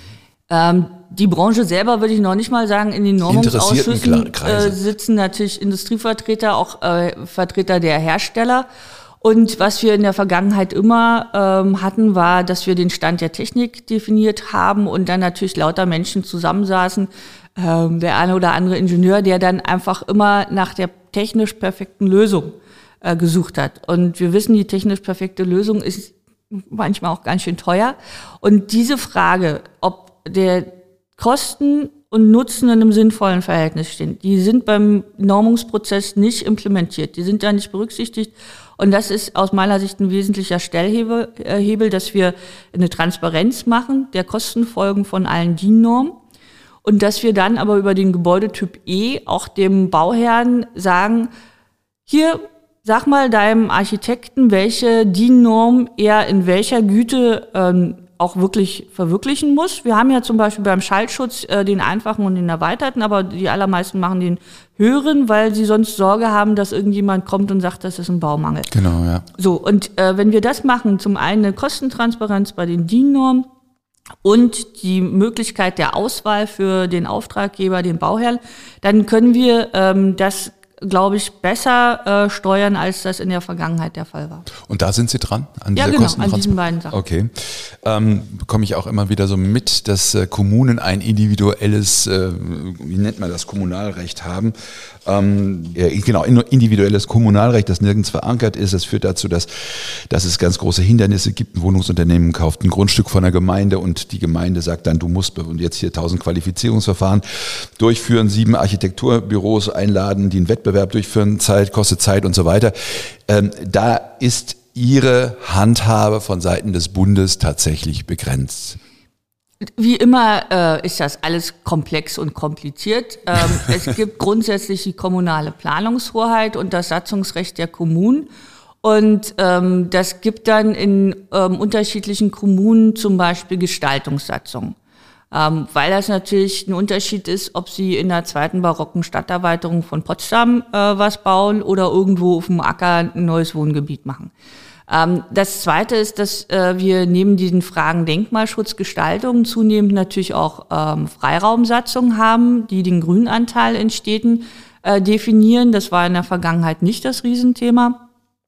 Ähm, die Branche selber würde ich noch nicht mal sagen, in den Normungsausschüssen äh, sitzen natürlich Industrievertreter, auch äh, Vertreter der Hersteller. Und was wir in der Vergangenheit immer ähm, hatten, war, dass wir den Stand der Technik definiert haben und dann natürlich lauter Menschen zusammensaßen. Ähm, der eine oder andere Ingenieur, der dann einfach immer nach der technisch perfekten Lösung äh, gesucht hat. Und wir wissen, die technisch perfekte Lösung ist manchmal auch ganz schön teuer. Und diese Frage, ob der Kosten und Nutzen in einem sinnvollen Verhältnis stehen. Die sind beim Normungsprozess nicht implementiert, die sind da nicht berücksichtigt. Und das ist aus meiner Sicht ein wesentlicher Stellhebel, äh, dass wir eine Transparenz machen der Kostenfolgen von allen DIN-Normen und dass wir dann aber über den Gebäudetyp E auch dem Bauherrn sagen, hier sag mal deinem Architekten, welche DIN-Norm er in welcher Güte ähm, auch wirklich verwirklichen muss. Wir haben ja zum Beispiel beim Schaltschutz äh, den einfachen und den erweiterten, aber die allermeisten machen den höheren, weil sie sonst Sorge haben, dass irgendjemand kommt und sagt, das ist ein Baumangel. Genau, ja. So, und äh, wenn wir das machen, zum einen eine Kostentransparenz bei den DIN-Normen, und die Möglichkeit der Auswahl für den Auftraggeber, den Bauherrn, dann können wir ähm, das glaube ich, besser äh, steuern, als das in der Vergangenheit der Fall war. Und da sind Sie dran? An ja, genau, an diesen beiden Sachen. Okay. Ähm, bekomme ich auch immer wieder so mit, dass äh, Kommunen ein individuelles, äh, wie nennt man das, Kommunalrecht haben. Ähm, genau, individuelles Kommunalrecht, das nirgends verankert ist. Das führt dazu, dass, dass es ganz große Hindernisse gibt. Ein Wohnungsunternehmen kauft ein Grundstück von der Gemeinde und die Gemeinde sagt dann, du musst und jetzt hier tausend Qualifizierungsverfahren durchführen, sieben Architekturbüros einladen, die einen Wettbewerb durchführen, Zeit, kostet Zeit und so weiter. Ähm, da ist Ihre Handhabe von Seiten des Bundes tatsächlich begrenzt? Wie immer äh, ist das alles komplex und kompliziert. Ähm, es gibt grundsätzlich die kommunale Planungshoheit und das Satzungsrecht der Kommunen. Und ähm, das gibt dann in ähm, unterschiedlichen Kommunen zum Beispiel Gestaltungssatzungen. Ähm, weil das natürlich ein Unterschied ist, ob sie in der zweiten barocken Stadterweiterung von Potsdam äh, was bauen oder irgendwo auf dem Acker ein neues Wohngebiet machen. Ähm, das Zweite ist, dass äh, wir neben diesen Fragen Denkmalschutz, Gestaltung zunehmend natürlich auch ähm, Freiraumsatzungen haben, die den Grünanteil in Städten äh, definieren. Das war in der Vergangenheit nicht das Riesenthema.